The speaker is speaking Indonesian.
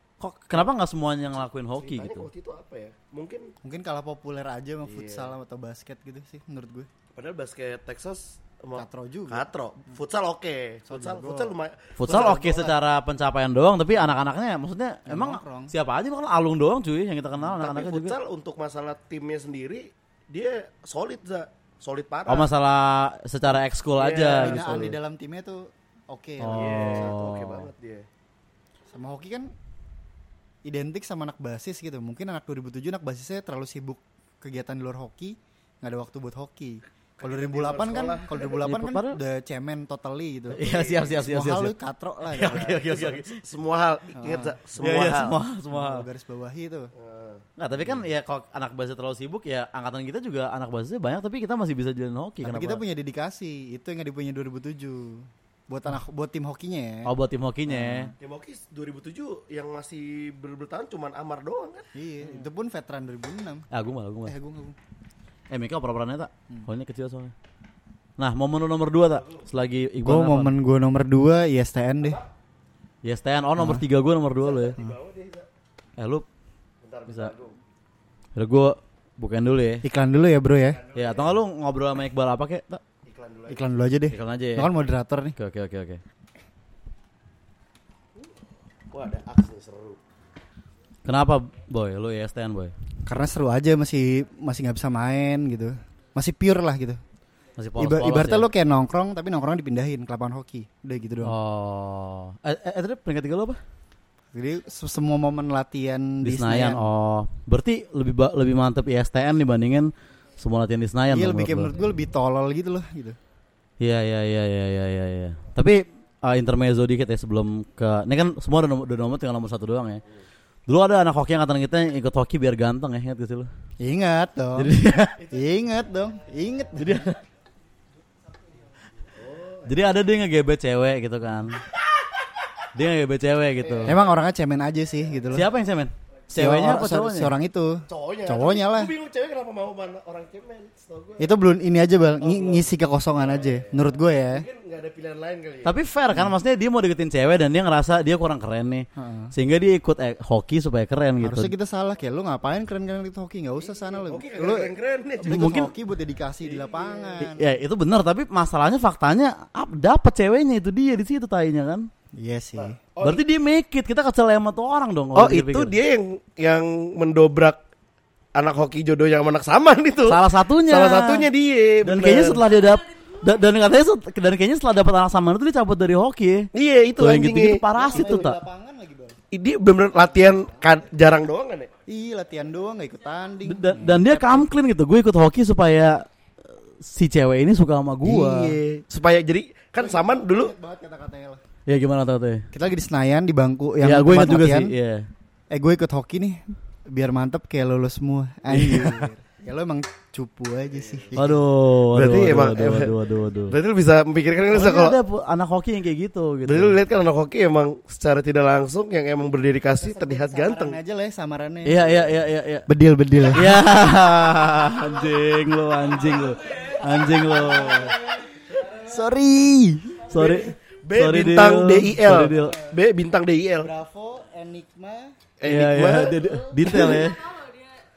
Kok kenapa nggak semuanya ngelakuin hoki Tanya gitu? waktu itu apa ya? Mungkin Mungkin kalah populer aja sama futsal atau basket gitu sih menurut gue. padahal basket Texas mau- Katro juga. Katro. Futsal oke. Futsal futsal lumayan. Hmm. Futsal oke secara pencapaian doang, tapi anak-anaknya maksudnya emang nongkrong. siapa aja kan alung doang cuy yang kita kenal Tapi anak-anaknya juga. futsal untuk masalah timnya sendiri dia solid za solid parah. Oh masalah secara ekskul Iya, aja iya. gitu. Binaan di dalam timnya tuh oke. lah. Oh. Iya, futsal tuh oke banget dia. Sama hoki kan identik sama anak basis gitu. Mungkin anak 2007 anak basisnya terlalu sibuk kegiatan di luar hoki, nggak ada waktu buat hoki. Kalau 2008 kan, sekolah. kalau 2008 kan Padahal- udah cemen totally gitu. Iya siap siap siap Semua siap. hal lu siap. katro lah. gitu. Oke oke oke. oke. Semua hal ingat Za, semua Iya, iya, hal. semua semua. Mau garis bawahi tuh. Eh, Nggak, tapi kan ya kalau anak basket terlalu sibuk ya angkatan kita juga anak basket banyak tapi kita masih bisa jalan hoki Tapi Iya, kenapa? kita punya dedikasi, itu yang nggak dipunya 2007. Buat anak buat tim hokinya ya. Oh buat tim hokinya ya. Ya Moki 2007 yang masih berbertahan cuman Amar doang kan. Iya, itu pun veteran 2006. Ah, gue malah, gue Eh, malah. gue nggak- Eh, Mika oper-operannya tak? Hmm. Holnya kecil soalnya. Nah, momen lu nomor 2 tak? Selagi Iqbal Gue apa? Oh, momen gue nomor 2 ISTN deh. Ya, Stan. Oh, Ah. nomor 3 gue nomor 2 lo ya. Bawa deh Za. Eh, lu Bentar Bisa. bentar, Agung. Udah gue bukain dulu ya. Iklan dulu ya bro ya. Ya, atau nggak lu ngobrol sama Iqbal apa kek? Tak? Iklan dulu aja. Iklan dulu aja deh. Iklan aja ya. Lo kan moderator nih. Oke, oke, oke, oke. Wah ada aks nih seru. Kenapa, Boy? Lu ya Stan, Boy. Karena seru aja masih masih nggak bisa main gitu. Masih pure lah gitu. Masih Iba- polos-polos ibaratnya ya? lo kayak nongkrong tapi nongkrong dipindahin ke lapangan hoki. Udah gitu doang. Oh. Eh, eh, eh, tadi peringkat 3 lu apa? Jadi se- semua momen latihan ya, Di, di, Senayan. Oh. Berarti lebih ba- lebih mantep ISTN dibandingin semua latihan di Senayan. Iya dong, lebih kayak lu? menurut gue lebih tolol gitu loh gitu. Iya iya iya iya iya iya. iya. Tapi eh, intermezzo dikit ya sebelum ke ini kan semua udah nomor, udah nomor tinggal nomor satu doang ya. Dulu ada anak hoki angkatan kita yang ikut hoki biar ganteng ya ingat gak sih lu? Ingat dong. ingat dong. Ingat. Jadi Jadi ada dia ngegebet cewek gitu kan. dia ngegebet cewek gitu. emang orangnya cemen aja sih gitu loh. Siapa yang cemen? Si Ceweknya or- apa si- cowoknya? Si orang itu. Cowoknya. Cowoknya Tapi lah. Gue bingung cewek kenapa mau mana orang cemen. Setahu gue Itu belum ini aja bang, Oh, ngi- ngisi kekosongan aja. Menurut gue ya. mungkin nggak ada pilihan lain kali ya. Tapi fair kan maksudnya dia mau deketin cewek dan dia ngerasa dia kurang keren nih. Heeh. Sehingga dia ikut eh, hoki supaya keren gitu. Harusnya kan. kita salah kayak lu ngapain keren-keren itu hoki nggak Iya, usah sana lu. Oke Lu keren keren nih. lu ikut Mungkin- hoki buat dedikasi di lapangan. Ya itu benar tapi masalahnya faktanya ap- dapet ceweknya itu dia di situ tainya kan. Iya sih. Berarti dia make it. Kita kesel sama tuh orang dong. kalau Oh itu dipikir-pikir. dia yang yang mendobrak anak hoki jodoh yang anak saman itu. Salah satunya. Salah satunya dia. Dan bener. kayaknya setelah dia dap da- dan katanya set- dan kayaknya setelah dapat anak saman itu dia cabut dari hoki. Iya itu Tuh, yang gitu-gitu anjingnya. parasit tuh tak. Lapangan lagi bang. Dia bener latihan kan- jarang doang kan ya. Ih latihan doang nggak ikut tanding. Dan, dan dia come clean gitu. Gue ikut hoki supaya eh, si cewek ini suka sama gua. Iya. Supaya jadi kan saman dulu Ingat banget kata-katanya lah. Ya gimana tuh tuh? Kita lagi di Senayan di bangku yang ya gue tempat ingat juga latihan. sih. Iya. Eh gue ikut hoki nih biar mantep kayak lo lo semua. Anjir. ya lo emang cupu aja sih. Iya. Waduh, Iya. Berarti waduh, emang- waduh, waduh, waduh, waduh. berarti lu bisa memikirkan kan Pokoknya Sa, kalau ada pu- anak hoki yang kayak gitu gitu. berarti lu lihat kan anak hoki emang secara tidak langsung yang emang berdedikasi terlihat ganteng. Samaran aja lah ya, samarannya. Iya, iya, iya, iya, iya. Bedil bedil. Ya, anjing lu, anjing lu. Anjing lu. Sorry. Sorry. B Sorry, bintang Dil. DIL. Iya, Sorry, Dil. B bintang DIL. Bravo Enigma. Iya, iya, Enigma. dia- dia- detail ya.